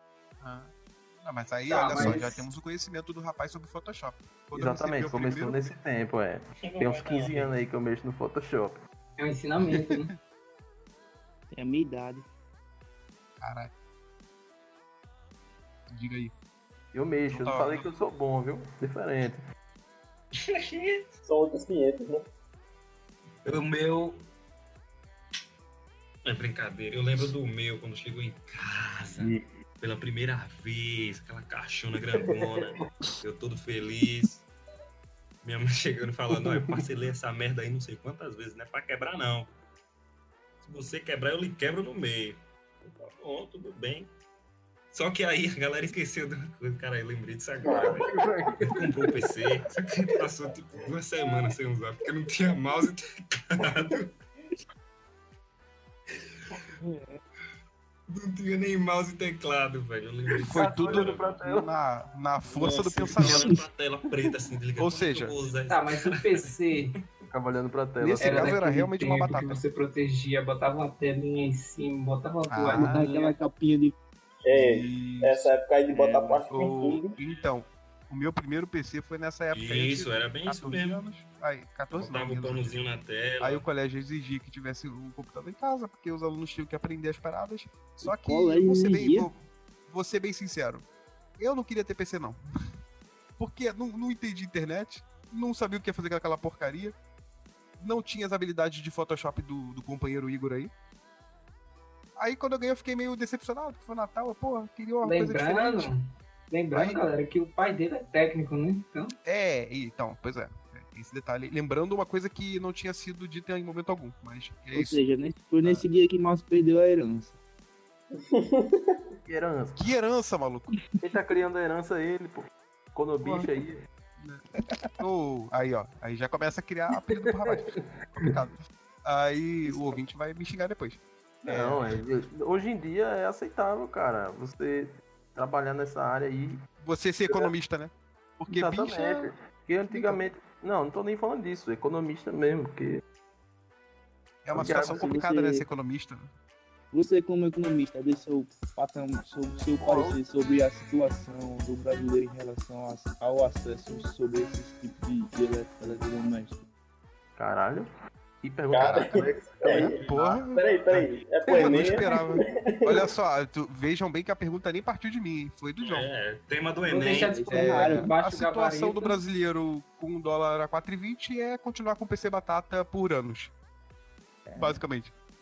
Ah. Não, mas aí, Tá, olha só, mas- já temos o conhecimento do rapaz sobre o Photoshop. Quando eu recebi Exatamente, o começou primeiro- nesse tempo, é. Tem uns 15 anos aí que eu mexo no Photoshop. É um ensinamento, hein? É a minha idade. Caralho. Diga aí. Eu mexo, eu não Tá. falei que eu sou bom, viu? Diferente. São outros 500, né? O meu. É brincadeira, eu lembro do meu quando chegou em casa E- pela primeira vez, aquela caixona grandona, eu todo feliz. Minha mãe chegando e falando, "Ó, eu parcelei essa merda aí não sei quantas vezes, não é pra quebrar não. Se você quebrar, eu lhe quebro no meio. Eu, Tá bom, tudo bem. Só que aí a galera esqueceu de uma coisa, cara, eu lembrei disso agora, velho. Ele comprou um PC, só que ele passou tipo duas semanas sem usar, porque não tinha mouse e teclado. É. Não tinha nem mouse e teclado, velho. Eu lembro disso Foi Tá tudo doido pra tela. na, na força do Nossa, eu pensamento. olhando pra tela preta, assim, desligando. Ou seja, Tá, mas o PC Ficava olhando pra tela. Nesse assim, caso era daquele realmente uma tempo batata. Que você protegia, botava uma telinha em cima, botava uma Ah, Botar toalhinha. aquela capinha de. É, E- essa época aí de botar É, parte o- em tudo. Então, o meu primeiro PC foi nessa época. aí, eu Isso, assim, tinha tá era bem isso 14 mesmo. Anos, aí, 14 não, Botava o né? menos. panozinho na tela. Aí o colégio exigia que tivesse um computador em casa, porque os alunos tinham que aprender as paradas. Só que, colégio vou ser, bem, exigia? vou, vou ser bem sincero, eu não queria ter PC não. Porque não, não entendi internet, não sabia o que ia fazer com aquela porcaria, não tinha as habilidades de Photoshop do, do companheiro Igor aí. Aí quando eu ganhei eu fiquei meio decepcionado, porque foi Natal, eu, porra, queria uma coisa diferente. Lembrando, lembrando Aí- galera, que o pai dele é técnico, né? Então, É, então, pois é. Tem esse detalhe. Lembrando uma coisa que não tinha sido dita em momento algum, mas é Ou isso. seja, nesse- foi nesse dia que Mouse perdeu a herança. Que herança. Que herança, maluco. Quem tá criando a herança é ele, pô. Quando o bicho aí. Ô, aí, ó. Aí já começa a criar apelido pro rapaz. Complicado. Aí o ouvinte vai me xingar depois. Não, é- hoje em dia é aceitável, cara. Você trabalhar nessa área aí. Você ser economista, né? Porque bicho é- Porque antigamente. Não, não tô nem falando disso. Economista mesmo, que. é uma Porque situação se complicada, né? você- Ser economista. Você, como economista, dê seu, patam, seu, seu parecer sobre a situação do brasileiro em relação a- ao acesso sobre esse tipo de de ele- eletrodoméstico. Caralho. E Cara, perguntar. É. peraí, Né? Porra. peraí, peraí. É pro Eu não Enem, é? esperava. Olha só, tu- vejam bem que a pergunta nem partiu de mim, hein? foi do João. É, tema do Vou Enem. deixar É, disponível. a Baixo situação gabarito. do brasileiro com o dólar a 4,20 é continuar com o PC Batata por anos. Basicamente.